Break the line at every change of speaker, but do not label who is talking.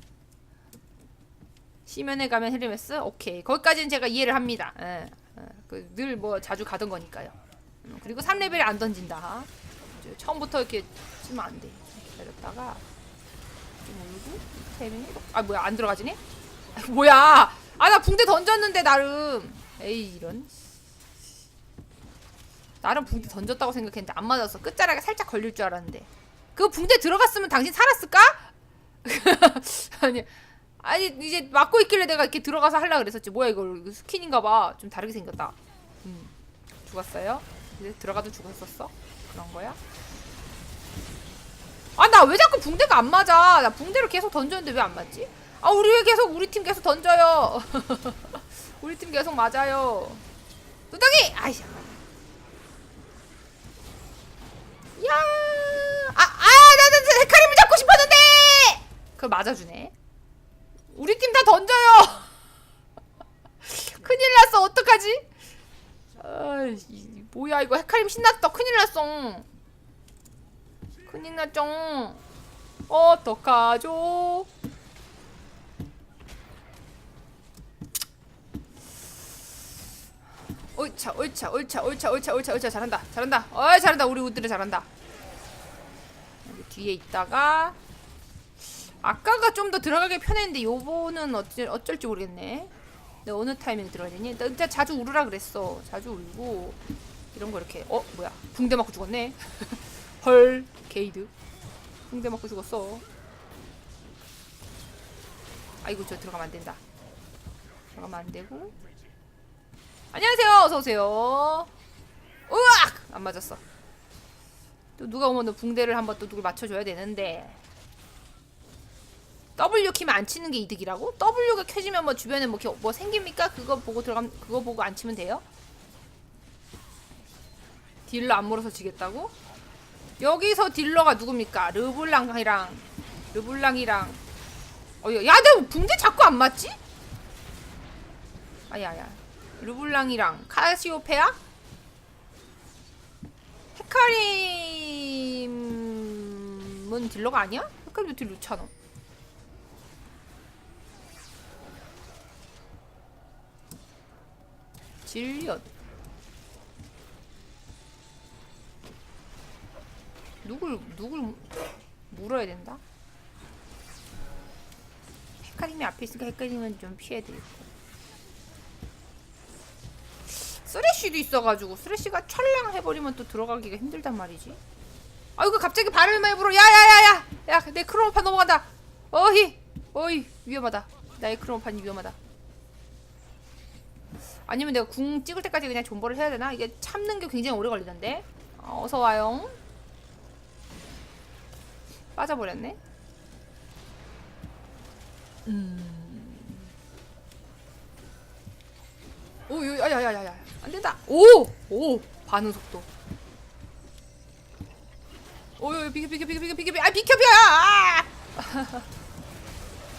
시면에 가면 헤르메스 오케이 거기까지는 제가 이해를 합니다. 예, 늘뭐 자주 가던 거니까요. 음, 그리고 3레벨에 안 던진다. 처음부터 이렇게 치면 안 돼. 기다렸다가 좀 울고 타이밍 아 뭐야 안 들어가지네? 아, 뭐야? 아 나 붕대 던졌는데 나름. 에이 이런. 나름 붕대 던졌다고 생각했는데 안 맞았어. 끝자락에 살짝 걸릴 줄 알았는데. 그 붕대 들어갔으면 당신 살았을까? 아니, 아니 이제 막고 있길래 내가 이렇게 들어가서 하려 그랬었지. 뭐야 이거 이거 스킨인가 봐. 좀 다르게 생겼다. 음, 죽었어요? 이제 들어가도 죽었었어? 그런 거야? 아 나 왜 자꾸 붕대가 안 맞아? 나 붕대를 계속 던졌는데 왜 안 맞지? 아 우리 왜 계속 우리 팀 계속 던져요? 우리 팀 계속 맞아요. 뚜덩이! 아이씨. 야, 아, 아, 나는 헤카림을 잡고 싶었는데. 그걸 맞아주네. 우리 팀 다 던져요. 큰일 났어. 어떡하지? 아, 이, 뭐야 이거 헤카림 신났다. 큰일 났어. 큰일 났죠. 어떡하죠? 옳차 옳차 옳차 옳차 옳차 옳차 옳차 잘한다 잘한다. 어이 잘한다. 우리 우들이 잘한다. 여기 뒤에 있다가 아까가 좀 더 들어가기 편했는데 요번은 어쩔, 어쩔지 모르겠네. 내가 어느 타이밍에 들어가야 되니? 나 진짜 자주 울으라 그랬어. 자주 울고 이런 거 이렇게. 어 뭐야? 붕대 맞고 죽었네. 헐 게이드. 붕대 맞고 죽었어. 아이고 저 들어가면 안 된다. 들어가면 안 되고 안녕하세요. 어서 오세요. 으악! 안 맞았어. 또 누가 오면 붕대를 한번 또 누굴 맞춰줘야 되는데. W 키면 안 치는 게 이득이라고? W가 켜지면 뭐 주변에 뭐, 겨- 뭐 생깁니까? 그거 보고 들어감 그거 보고 안 치면 돼요? 딜러 안 물어서 지겠다고? 여기서 딜러가 누굽니까? 르블랑이랑 르블랑이랑 어야 내 붕대 자꾸 안 맞지? 아야야 르블랑이랑 카시오페아? 헤카림 헤카림은 딜러가 아니야? 헤카림도 딜 넣잖아 질리언 누굴 누굴 물어야 된다? 헤카림이 앞에 있으니까 헤카림은 좀 피해드리고 쓰레쉬도 있어가지고 쓰레쉬가 찰랑 해버리면 또 들어가기가 힘들단 말이지. 아이고 갑자기 발을 불어. 야야야야 야 내 크로모판 넘어간다. 어히 어이 위험하다. 나의 크로모판이 위험하다. 아니면 내가 궁 찍을 때까지 그냥 존버를 해야 되나? 이게 참는 게 굉장히 오래 걸리던데. 어, 어서 와요. 빠져버렸네 오, 요, 야야야야야, 안 된다. 오, 오, 반응 속도. 오, 요, 비켜, 비켜, 비켜, 비켜, 비켜, 아, 비켜, 비켜, 아!